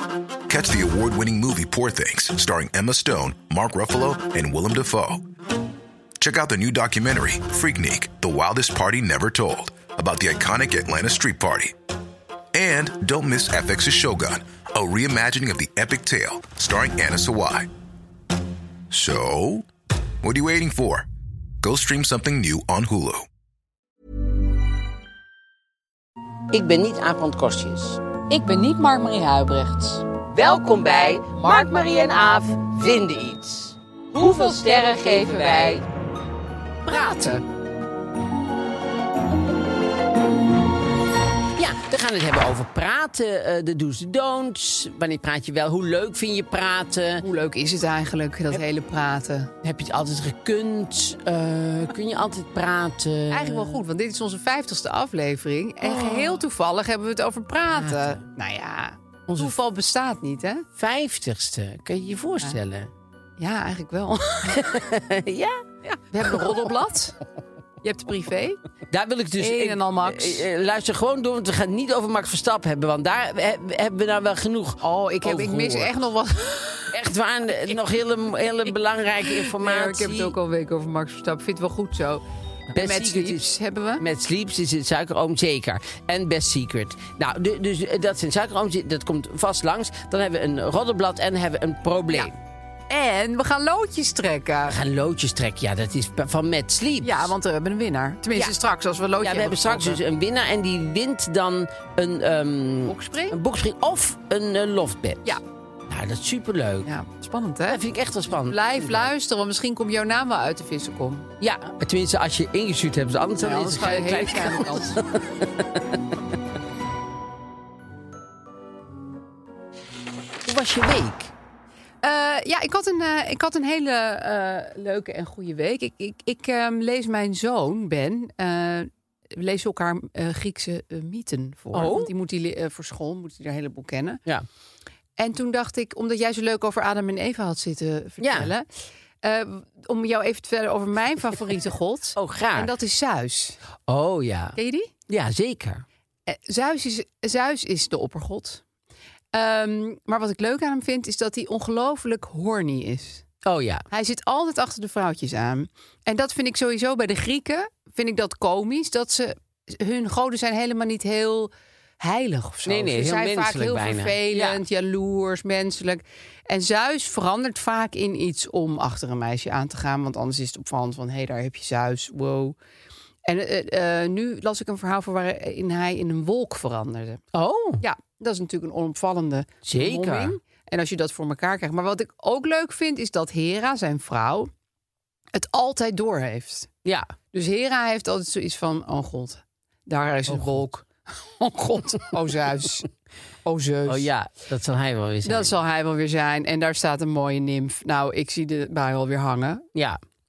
Catch the award winning movie Poor Things, starring Emma Stone, Mark Ruffalo, and Willem Dafoe. Check out the new documentary, Freaknik The Wildest Party Never Told, about the iconic Atlanta Street Party. And don't miss FX's Shogun, a reimagining of the epic tale starring Anna Sawai. So, what are you waiting for? Go stream something new on Hulu. Ik ben niet Aap van Kostjes. Ik ben niet Mark-Marie Huibrechts. Welkom bij Mark, Marie en Aaf vinden iets. Hoeveel sterren geven wij? Praten. Ja, we gaan het hebben over praten, eh, de do's, de don'ts. Wanneer praat je wel? Hoe leuk vind je praten? Hoe leuk is het eigenlijk, dat hele praten? Heb je het altijd gekund? Eh, kun je altijd praten? Eigenlijk wel goed, want dit is onze vijftigste aflevering. En geheel toevallig hebben we het over Oh. praten. Nou ja, ons toeval bestaat niet, hè? Vijftigste, kun je je voorstellen? Ja, eigenlijk wel. ja. We hebben een roddelblad. Je hebt de privé. Daar wil ik dus. Een ik- en al Max. eh, eh, luister gewoon door, want we gaan het niet over Max Verstappen hebben. Want daar he- hebben we nou wel genoeg. Oh, ik, heb, ik over mis gehoord. echt nog wat. Echt waar, eh, nog hele, hele belangrijke Nee, informatie. hoor, ik heb het ook al een week over Max Verstappen. Vind het wel goed zo. En met Secret Sleeps is- hebben we. Met Sleeps is het suikeroom zeker. En Best Secret. Nou, du- dus eh, dat zijn suikerooms. Dat komt vast langs. Dan hebben we een roddelblad en hebben we een probleem. En we gaan loodjes trekken. We gaan loodjes trekken. Ja, dat is pa- van Met Sleeps. Ja, want we hebben een winnaar. Tenminste, Ja. straks als we een loodje Ja, we hebben straks dus een winnaar en die wint dan een, dus ehm Boxspring? een boxspring of een eh, loftbed. Ja. Nou, dat is superleuk. Ja, spannend hè? Dat vind ik echt wel spannend. Blijf luisteren, want misschien komt jouw naam wel uit de vissenkom. Ja, tenminste als je ingestuurd hebt, anders Nou, dan is anders het ga je een heel kleine kleine kans. kans. Hoe was je week? Eh, ja, ik had een, eh, ik had een hele eh, leuke en goede week. Ik, ik, ik ehm, lees mijn zoon, Ben. eh, we lezen elkaar eh, Griekse eh, mythen voor. Oh. Want die moet hij le- eh, voor school, moet hij er een heleboel kennen. Ja. En toen dacht ik, omdat jij zo leuk over Adam en Eva had zitten vertellen... eh, om jou even te vertellen over mijn favoriete god. Oh, graag. En dat is Zeus. Oh ja. Ken je die? Ja, zeker. Eh, Zeus is, Zeus is de oppergod. Ehm, maar wat ik leuk aan hem vind, is dat hij ongelooflijk horny is. Oh ja. Hij zit altijd achter de vrouwtjes aan. En dat vind ik sowieso bij de Grieken, vind ik dat komisch. Dat ze, hun goden zijn helemaal niet heel heilig of zo. Nee, nee, ze heel zijn vaak menselijk heel bijna. vervelend, jaloers, menselijk. En Zeus verandert vaak in iets om achter een meisje aan te gaan. Want anders is het opvallend van, hé, hey, daar heb je Zeus, wow. En eh, eh, nu las ik een verhaal voor waarin hij in een wolk veranderde. Oh. Ja, dat is natuurlijk een onopvallende Zeker. vermomming. En als je dat voor elkaar krijgt. Maar wat ik ook leuk vind, is dat Hera, zijn vrouw, het altijd door heeft. Ja. Dus Hera heeft altijd zoiets van, oh god, daar is een wolk. Oh god, oh Zeus, oh Zeus. Oh ja, dat zal hij wel weer zijn. Dat zal hij wel weer zijn. En daar staat een mooie nimf. Nou, ik zie de bui alweer hangen, Ja.